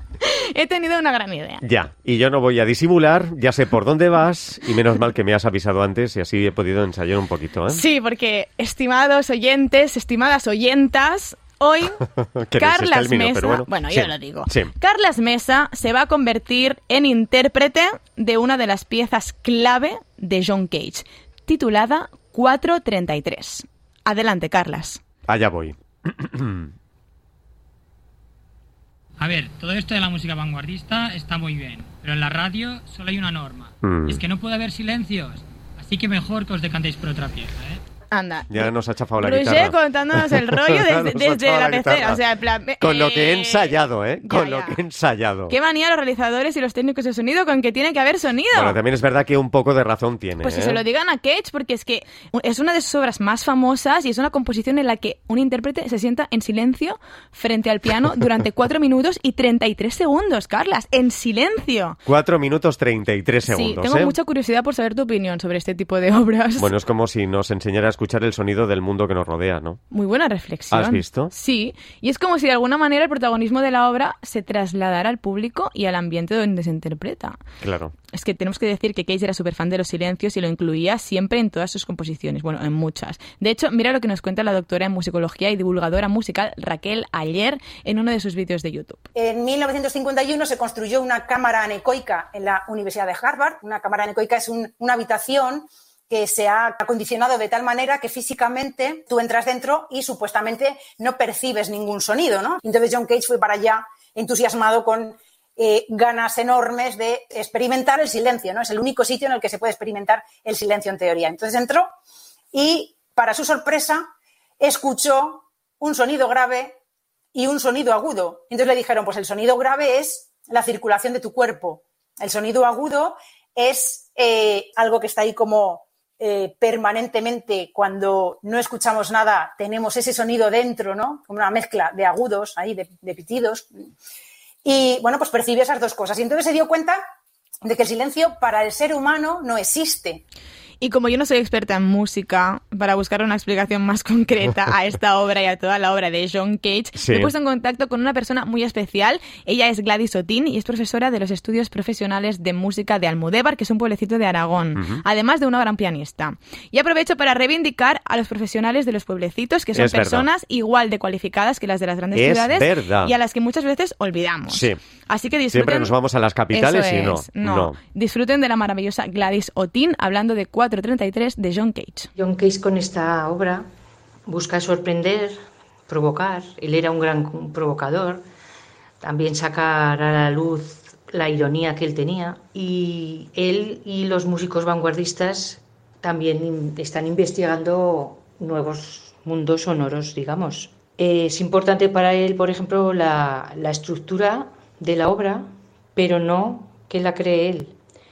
he tenido una gran idea. ya. Y yo no voy a disimular, ya sé por dónde vas, y menos mal que me has avisado antes y así he podido ensayar un poquito, ¿eh? Sí, porque, estimados oyentes, estimadas oyentas, hoy Que no existe Carlas el vino, Mesa, pero bueno. yo Sí, lo digo, sí. Carlas Mesa se va a convertir en intérprete de una de las piezas clave de John Cage, titulada 433. Adelante, Carlas. Allá voy. A ver, todo esto de la música vanguardista está muy bien, pero en la radio solo hay una norma. Mm. Y es que no puede haber silencios. Así que mejor que os decantéis por otra pieza, ¿eh? Anda. Ya nos ha chafado la Roger guitarra. contándonos el rollo Ya desde, nos ha desde chafado la, guitarra. pecera. O sea, en plan, Con lo que he eh, ensayado, ¿eh? ya, Con ya. lo que he ensayado. Qué manía los realizadores y los técnicos de sonido con que tiene que haber sonido. Bueno, también es verdad que un poco de razón tiene. Pues que ¿eh? se lo digan a Cage, porque es que es una de sus obras más famosas y es una composición en la que un intérprete se sienta en silencio frente al piano durante 4 minutos y 33 segundos, Carlas, en silencio. 4 minutos 33 segundos. sí, tengo ¿eh? mucha curiosidad por saber tu opinión sobre este tipo de obras. Bueno, es como si nos enseñara a escuchar el sonido del mundo que nos rodea, ¿no? Muy buena reflexión. ¿Has visto? Sí, y es como si de alguna manera el protagonismo de la obra se trasladara al público y al ambiente donde se interpreta. Claro. Es que tenemos que decir que Cage era súper fan de los silencios y lo incluía siempre en todas sus composiciones, bueno, en muchas. De hecho, mira lo que nos cuenta la doctora en musicología y divulgadora musical Raquel Ayer en uno de sus vídeos de YouTube. En 1951 se construyó una cámara anecoica en la Universidad de Harvard. Una cámara anecoica es un- una habitación que se ha acondicionado de tal manera que físicamente tú entras dentro y supuestamente no percibes ningún sonido, ¿no? Entonces John Cage fue para allá entusiasmado con eh, ganas enormes de experimentar el silencio, ¿no? Es el único sitio en el que se puede experimentar el silencio en teoría. Entonces entró y, para su sorpresa, escuchó un sonido grave y un sonido agudo. Entonces le dijeron, pues el sonido grave es la circulación de tu cuerpo. El sonido agudo es eh, algo que está ahí como eh, permanentemente cuando no escuchamos nada, tenemos ese sonido dentro, ¿no? Como una mezcla de agudos ahí, de, de pitidos. Y bueno, pues percibió esas dos cosas. Y entonces se dio cuenta de que el silencio para el ser humano no existe. Y como yo no soy experta en música, para buscar una explicación más concreta a esta obra y a toda la obra de John Cage, Sí. me he puesto en contacto con una persona muy especial. Ella es Gladys Otín y es profesora de los estudios profesionales de música de Almudévar, que es un pueblecito de Aragón, además de una gran pianista. Y aprovecho para reivindicar a los profesionales de los pueblecitos, que son Es verdad. personas igual de cualificadas que las de las grandes Es ciudades verdad. y a las que muchas veces olvidamos. Sí. Así que disfruten. Siempre nos vamos a las capitales Eso y no, es, Disfruten de la maravillosa Gladys Otín hablando de 433 de John Cage. John Cage con esta obra busca sorprender, provocar. Él era un gran provocador. También sacar a la luz la ironía que él tenía. Y él y los músicos vanguardistas también in- están investigando nuevos mundos sonoros, digamos. Eh, Es importante para él, por ejemplo, la, la estructura de la obra, pero no que la cree él